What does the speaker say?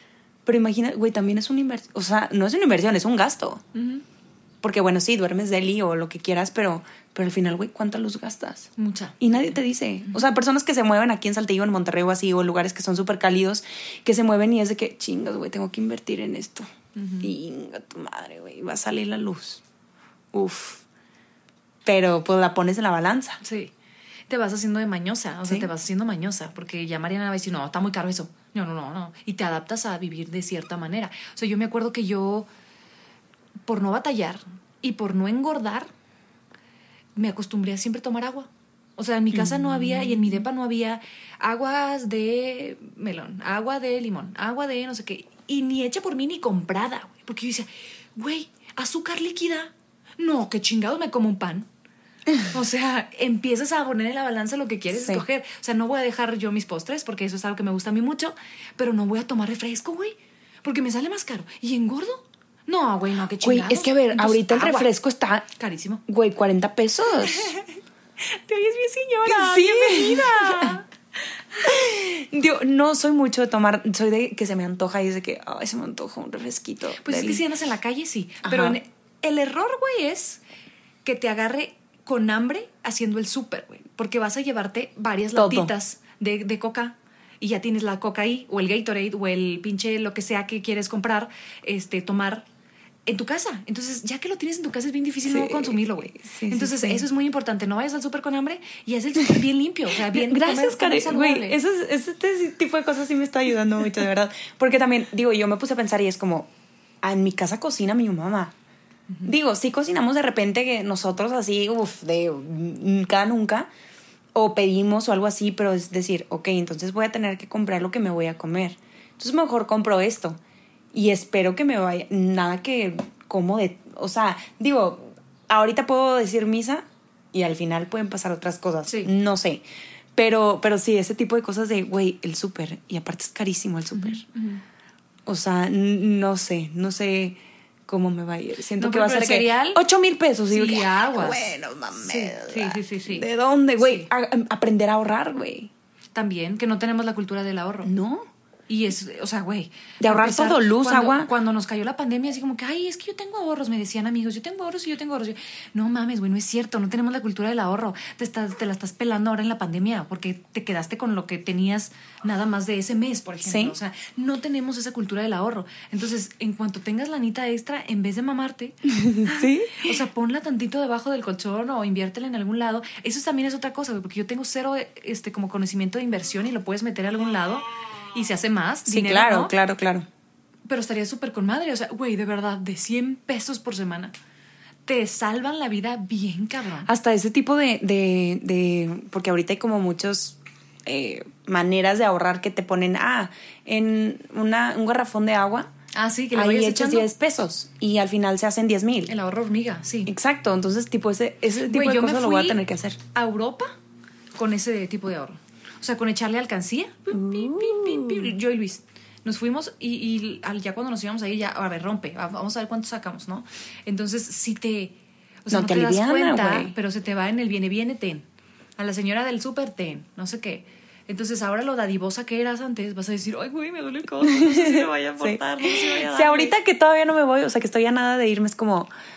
Pero imagina, güey, también es una inversión. O sea, no es una inversión, es un gasto. Porque bueno, sí, duermes deli o lo que quieras, pero, pero al final, güey, ¿cuánta luz gastas? Mucha. Y nadie te dice. O sea, personas que se mueven aquí en Saltillo, en Monterrey o así, o lugares que son súper cálidos, que se mueven y es de que, chingas, güey, tengo que invertir en esto. Y inga tu madre, güey, va a salir la luz. Uf. Pero pues la pones en la balanza. Sí. Te vas haciendo de mañosa, o sea, Sí. te vas haciendo mañosa, porque ya Mariana va a decir, no, está muy caro eso. No, no, no, no. Y te adaptas a vivir de cierta manera. O sea, yo me acuerdo que yo, por no batallar y por no engordar, me acostumbré a siempre tomar agua. O sea, en mi casa no había y en mi depa no había aguas de melón, agua de limón, agua de no sé qué. Y ni hecha por mí ni comprada, güey. Porque yo decía, güey, azúcar líquida. No, qué chingado me como un pan. O sea, empiezas a poner en la balanza lo que quieres Sí. escoger. O sea, no voy a dejar yo mis postres porque eso es algo que me gusta a mí mucho, pero no voy a tomar refresco, güey, porque me sale más caro. ¿Y engordo? No, güey, no, qué Güey, chingados. es que a ver, Entonces, ahorita el agua. refresco está, Carísimo. güey, 40 pesos. Te oyes bien, señora. Sí. Bienvenida. Yo no soy mucho de tomar, soy de que se me antoja y es de que, ay, se me antoja un refresquito. Pues es Deli. que si andas en la calle, sí. Ajá. Pero en- el error, güey, es que te agarre con hambre haciendo el súper, güey. Porque vas a llevarte varias Todo. latitas de, de coca y ya tienes la coca ahí, o el Gatorade, o el pinche lo que sea que quieres comprar, este, tomar en tu casa. Entonces, ya que lo tienes en tu casa, es bien difícil Sí. luego consumirlo, güey. Sí, Entonces, sí. eso es muy importante. No vayas al súper con hambre y haz el súper bien limpio. O sea, bien. Gracias, Karen. Güey, ese este tipo de cosas sí me está ayudando mucho, de verdad. Porque también, digo, yo me puse a pensar y es como, ah, en mi casa cocina mi mamá. Digo, sí cocinamos de repente que nosotros así, uff, de mm, cada nunca, o pedimos o algo así, pero es decir, ok, entonces voy a tener que comprar lo que me voy a comer. Entonces mejor compro esto y espero que me vaya, nada que como de, o sea, digo, ahorita puedo decir misa y al final pueden pasar otras cosas, Sí. no sé. Pero, pero sí, ese tipo de cosas de, güey, el súper, y aparte es carísimo el súper. O sea, no sé, no sé cómo me va a ir. Siento No, que va a ser cereal- que 8 mil pesos. Y yo Sí, que, aguas. Bueno, mames. Sí, sí, sí, sí, sí. ¿De dónde, güey? Sí. Aprender a ahorrar, güey. También, que no tenemos la cultura del ahorro. No. Y es, o sea, güey. De ahorrar empezar, todo, luz, cuando- agua. Cuando nos cayó la pandemia, así como que, ay, es que yo tengo ahorros, me decían amigos, yo tengo ahorros y yo tengo ahorros. Yo, no mames, güey, no es cierto, no tenemos la cultura del ahorro. Te, estás, te la estás pelando ahora en la pandemia porque te quedaste con lo que tenías nada más de ese mes, por ejemplo. Sí. O sea, no tenemos esa cultura del ahorro. Entonces, en cuanto tengas la anita extra, en vez de mamarte, ¿Sí? o sea, ponla tantito debajo del colchón o inviértela en algún lado. Eso también es otra cosa, güey, porque yo tengo cero este como conocimiento de inversión y lo puedes meter a algún lado y se hace más. Sí, dinero, claro, ¿no? claro, claro. Pero estaría súper con madre. O sea, güey, de verdad, de 100 pesos por semana. Te salvan la vida bien, cabrón. Hasta ese tipo de, de, de porque ahorita hay como muchas eh, maneras de ahorrar que te ponen, ah, en una, un garrafón de agua, Ah, sí, que le ahí echas echando 10 pesos y al final se hacen 10 mil. el ahorro hormiga, sí. Exacto, entonces tipo ese, ese tipo de cosas lo voy a tener que hacer. A Europa con ese tipo de ahorro. O sea, con echarle alcancía. Pi. Yo y Luis. Nos fuimos y, y ya cuando nos íbamos ahí, ya, a ver, rompe. va- Vamos a ver cuánto sacamos, ¿no? Entonces, si te. O sea, No, no, te te, das aliviana, cuenta, güey. pero se te va en el viene, viene, ten. A la señora del súper, ten. No sé qué. Entonces, ahora lo dadivosa que eras antes, vas a decir, ay, güey, me duele el codo. No sé si me vaya a Sí. aportar, no sé si me vaya a Si dar, ahorita güey". que todavía no me voy, o sea, que estoy a nada de irme, es como,